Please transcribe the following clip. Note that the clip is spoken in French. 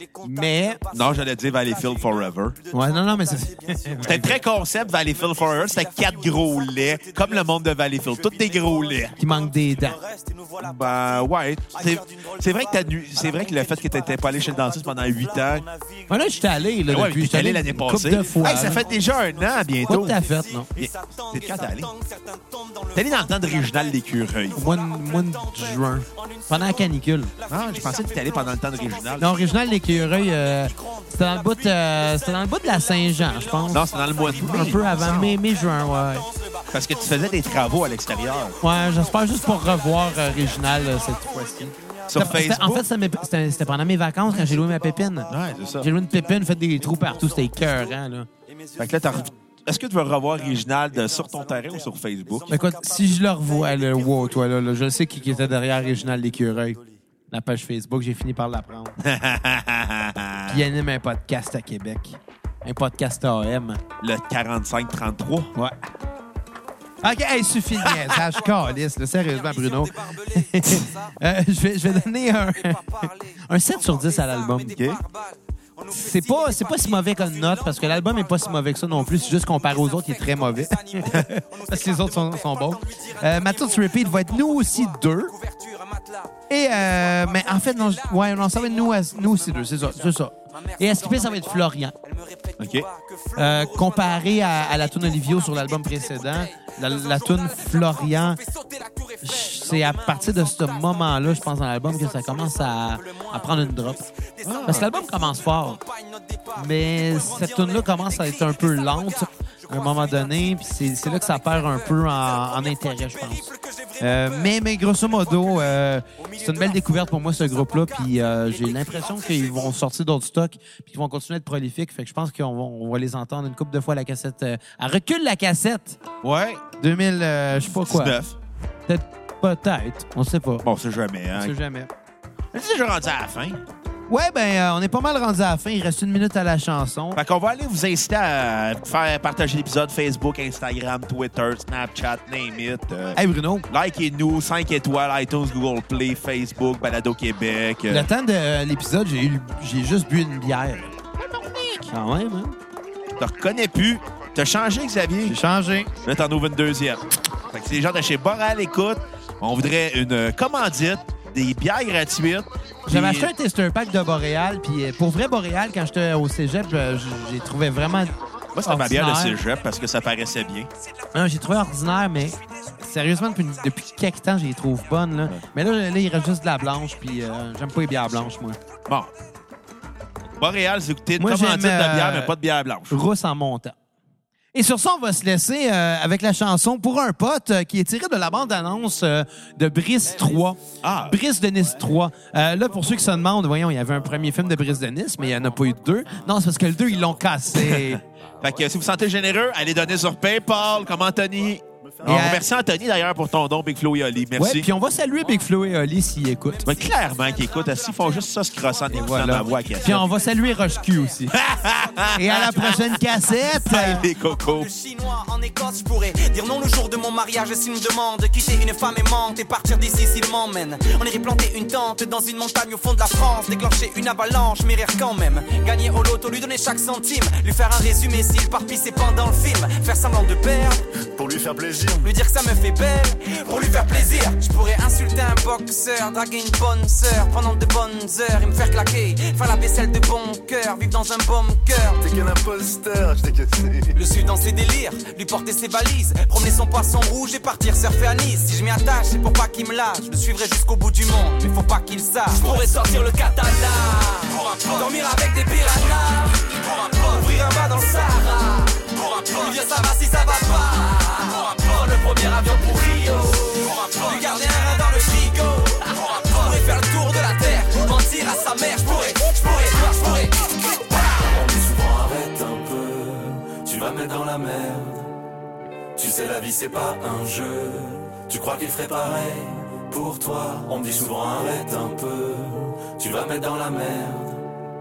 Mais- Non, j'allais dire Valleyfield Forever. Ouais, non, non, mais c'est. C'était très concept, Valleyfield Forever. C'était quatre gros laits, comme le monde de Valleyfield. Tous des gros laits. qui manque des dents. Ben ouais. C'est- C'est vrai que t'as nu- c'est vrai que le fait que t'étais pas allé chez le dentiste pendant huit ans. Ouais, là, je suis allé, là, Ben Ouais, depuis. t'es j'étais allé l'année une couple passée. de fois, Hey, ça là. fait déjà un an bientôt. Coupe ta fête, non? Mais- C'est de quand t'es allé? T'es allé dans le temps d'original d'écureuil. Mois de, mois de juin. Pendant la canicule. Ah, je pensais que t'étais allé pendant le temps d'original. Non, original, l'écureuil, euh, c'était dans le bout de, euh, c'était dans le bout de la Saint-Jean, je pense. Non, c'est dans le mois de Un mai. peu avant mai, mai-juin, ouais. Parce que tu faisais des travaux à l'extérieur. Ouais, j'espère juste pour revoir euh, original euh, cette fois-ci. Sur C'était- c'était- Facebook. En fait, c'était mes- c'était c'était pendant mes vacances quand j'ai loué ma pépine. Ouais, c'est ça. J'ai loué une pépine, fait des trous partout, c'était écœurant, là. Fait que là, t'as rev- Est-ce que tu veux revoir original de sur ton terrain ou sur Facebook? Mais Écoute, si je le revois, le wow, toi, là, là, je sais qui, qui était derrière Réginald Lécureuil. La page Facebook, j'ai fini par l'apprendre. Puis il anime un podcast à Québec. Un podcast AM. Le 45-33. Ouais. OK, hey, suffit de niaisage, calisse, là, sérieusement, Bruno. Euh, je, vais, je vais donner un, un 7 sur 10 à l'album. C'est pas, c'est pas si mauvais comme note, parce que l'album est pas si mauvais que ça non plus. C'est juste comparé aux autres, il est très mauvais. parce que les autres sont, sont bons. Euh, ma tune sur Repeat va être Nous aussi deux. Et, euh, mais en fait, non, je- ouais, non, ça va être Nous, à- nous aussi deux, c'est ça, c'est ça. Et à skipper, ça va être Florian. OK. Euh, comparé à, à la tune Olivio sur l'album précédent, la, la tune Florian, je- c'est à partir de ce moment-là, je pense, dans l'album, que ça commence à, à prendre une drop. Parce que l'album commence fort, mais cette tune-là commence à être un peu lente à un moment donné, puis c'est- c'est là que ça perd un peu en, en intérêt, je pense. Euh, mais, mais grosso modo, euh, c'est une belle découverte pour moi, ce groupe-là. Puis euh, j'ai l'impression qu'ils vont sortir d'autres stocks, puis qu'ils vont continuer d'être prolifiques. Fait que je pense qu'on va, on va les entendre une couple de fois à la cassette. euh, à recul la cassette! Ouais. 2000, euh, je sais pas quoi. 19. Peut-être, peut-être. On sait pas. Bon, c'est jamais, On hein. sait jamais. C'est déjà rendu à la fin. Ouais, ben, euh, on est pas mal rendu à la fin. Il reste une minute à la chanson. Fait qu'on va aller vous inciter à faire partager l'épisode Facebook, Instagram, Twitter, Snapchat, name it. Euh, Hey Bruno, Likez-nous, 5 étoiles, iTunes, Google Play, Facebook, Balado Québec. Euh, le temps de euh, l'épisode, j'ai, eu- j'ai juste bu une bière. Quand même, hein? te reconnais plus. T'as changé, Xavier. J'ai changé. Là, t'en ouvres une deuxième. Fait que si les gens de chez Boral écoutent, on voudrait une euh, commandite, des bières gratuites. J'avais puis- acheté un tester pack de Boréal, puis euh, pour vrai, Boréal, quand j'étais au cégep, euh, j- j'ai trouvé vraiment. Moi, c'était ma bière de ordinaire. cégep parce que ça paraissait bien. Non, j'ai trouvé ordinaire, mais sérieusement, depuis, depuis quelques temps, je les trouve bonnes. Là. Mais là, là, il reste juste de la blanche, puis euh, j'aime pas les bières blanches, moi. Bon. Boréal, c'est écouté une Moi, commandite j'aime, de bière, euh, mais pas de bière blanche. Rousse en montant. Et sur ça, on va se laisser euh, avec la chanson Pour un pote euh, qui est tirée de la bande-annonce euh, de Brice 3. Ah. Brice de Nice 3. Euh, là, pour ceux qui se demandent, voyons, il y avait un premier film de Brice de Nice, mais il n'y en a pas eu deux. Non, c'est parce que le deux, ils l'ont cassé. Fait que si vous sentez généreux, allez donner sur PayPal comme Anthony. On à- remercie Anthony d'ailleurs pour ton don, Big Flo et Oli. Merci. Ouais, puis on va saluer Big Flo et Oli s'ils écoutent. Ben, clairement qu'ils écoutent. S'ils font juste ça, se crossant des voix dans Voilà. ma voix. qu'est-ce Puis on va saluer Rush Q aussi. et à la prochaine cassette. que- Les cocos. Le chinois en Écosse, je pourrais dire non le jour de mon mariage s'il me demande quitter une femme aimante et partir d'ici s'il m'emmène. On irait planter une tente dans une montagne au fond de la France, déclencher une avalanche, mais rire quand même. Gagner au loto, lui donner chaque centime, lui faire un résumé s'il part pisser pendant le film, faire semblant de perdre, Pour lui faire plaisir. lui dire que ça me fait belle, pour lui faire plaisir. Je pourrais insulter un boxeur, draguer une bonne sœur pendant de bonnes heures et me faire claquer, faire la vaisselle de bon cœur, vivre dans un bon cœur. T'es qu'un imposteur, je t'ai cassé. Le sud dans ses délires, lui porter ses valises, promener son poisson rouge et partir surfer à Nice. Si je m'y attache, c'est pour pas qu'il me lâche. Je le suivrai jusqu'au bout du monde, mais faut pas qu'il le sache. Je pourrais sortir le katana, dormir avec des piranhas, ouvrir un bas dans le Sahara, lui dire ça va si ça va pas, prendre le premier avion pour Rio, lui garder un rein dans le gigot, je pourrais faire le tour de la terre, mentir à sa mère, je pourrais, je pourrais, je pourrais. souvent arrête un peu, tu vas mettre dans la merde. Tu sais, la vie c'est pas un jeu, tu crois qu'il ferait pareil pour toi. On me dit souvent arrête un peu, tu vas mettre dans la merde.